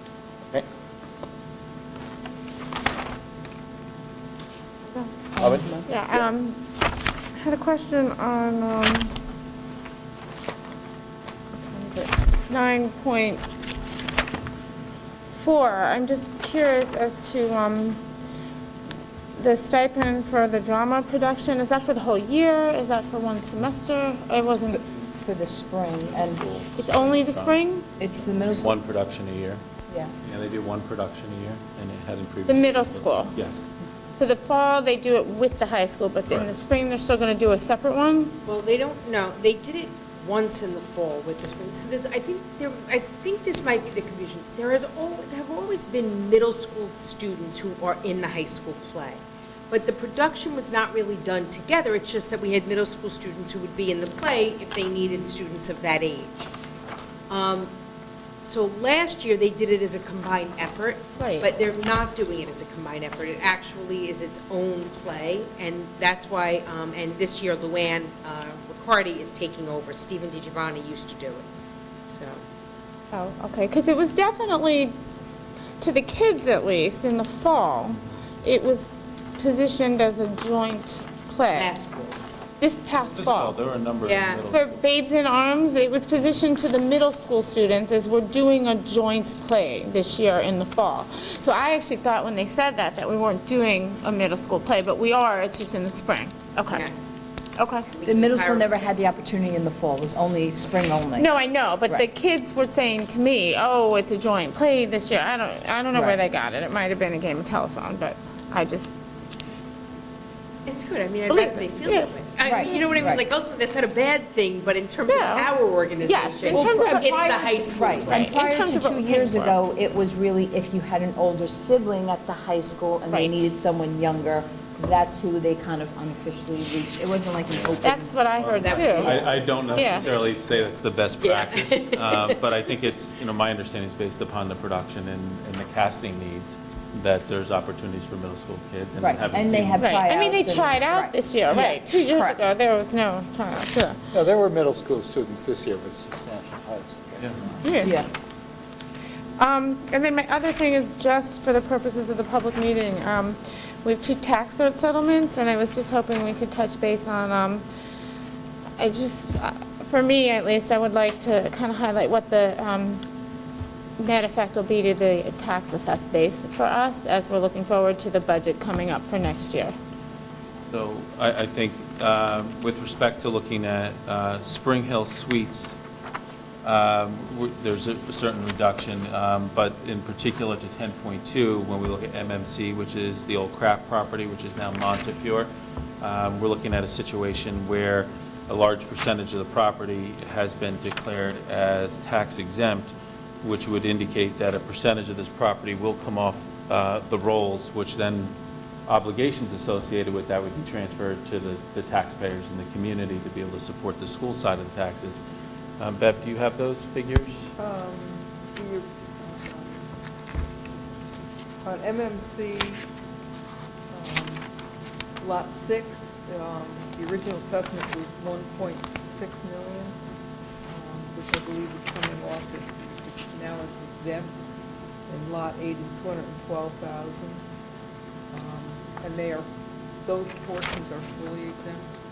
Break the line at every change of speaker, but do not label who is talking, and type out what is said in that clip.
Okay. Robin?
Yeah, um, I had a question on, um, nine point four, I'm just curious as to, um, the stipend for the drama production, is that for the whole year, is that for one semester? It wasn't,
for the spring, and
it's only the spring?
it's the middle school,
One production a year.
yeah.
Yeah, they do one production a year, and it hadn't
The
previously.
middle school?
Yeah.
So the fall, they do it with the high school, but in the
Correct.
spring, they're still gonna do a separate one?
Well, they don't, no, they did it once in the fall with the spring. So there's, I think, there, I think this might be the confusion. There has al, there have always been middle school students who are in the high school play. But the production was not really done together, it's just that we had middle school students who would be in the play if they needed students of that age. Um, So last year, they did it as a combined effort.
Right.
But they're not doing it as a combined effort. It actually is its own play, and that's why, um, and this year, Luann uh, Riccardi is taking over. Stephen DiGiovanni used to do it, so.
Oh, okay, because it was definitely, to the kids at least, in the fall, it was positioned as a joint play.
Last fall.
This past
This
fall.
fall, there were a number of
Yeah.
middle
For
school.
Babes in Arms, it was positioned to the middle school students as we're doing a joint play this year in the fall. So I actually thought when they said that, that we weren't doing a middle school play, but we are, it's just in the spring. Okay,
Yes.
okay.
The middle school never had the opportunity in the fall, it was only spring only.
No, I know, but the
Right.
kids were saying to me, oh, it's a joint play this year. I don't, I don't know where they
Right.
got it. It might have been a game of telephone, but I just,
It's good, I mean, I'd
Believe
rather they
it,
feel
yeah.
that way. I
Right,
mean, you know what I mean,
right.
like, ultimately, that's not a bad thing, but in terms of
Yeah.
our organization,
Yes,
it's
in
the
terms of
high school
Right,
Right,
play.
and
in
prior
terms
to
of what
two
we
years
paid for.
ago, it was really if you had an older sibling at the high school and they
Right.
needed someone younger, that's who they kind of unofficially reached. It wasn't like an open.
that's what I heard too.
I, I don't
Yeah.
necessarily say that's the best practice, uh, but I think it's, you know, my understanding is based upon the production and, and the casting needs, that there's opportunities for middle school kids, and I
Right,
haven't
and they
seen-
have
Right, I mean, they
tryouts and-
tried out
right.
this year,
Yeah,
right. Two years
correct.
ago, there was no tryouts, yeah.
No, there were middle school students this year with substantial parts.
Yeah.
Yeah,
Um, And then my other thing is just for the purposes of the public meeting, um, we have two tax cert settlements, and I was just hoping we could touch base on, um, I just, uh, for me at least, I would like to kind of highlight what the um, net effect will be to the tax assessed base for us as we're looking forward to the budget coming up for next year.
So I, I think uh, with respect to looking at uh, Spring Hill Suites, um, w- there's a certain reduction, um, but in particular to 10.2, when we look at MMC, which is the old Kraft property, which is now Montefiore, um, we're looking at a situation where a large percentage of the property has been declared as tax exempt, which would indicate that a percentage of this property will come off uh, the rolls, which then obligations associated with that would be transferred to the the taxpayers in the community to be able to support the school side of the taxes. Um, Bev, do you have those figures?
On MMC, um, Lot 6, um, the original assessment was 1.6 million, um, which I believe is coming off, as- it's now is exempt, and Lot 8 is 212,000. Um, And they are, those portions are fully exempt.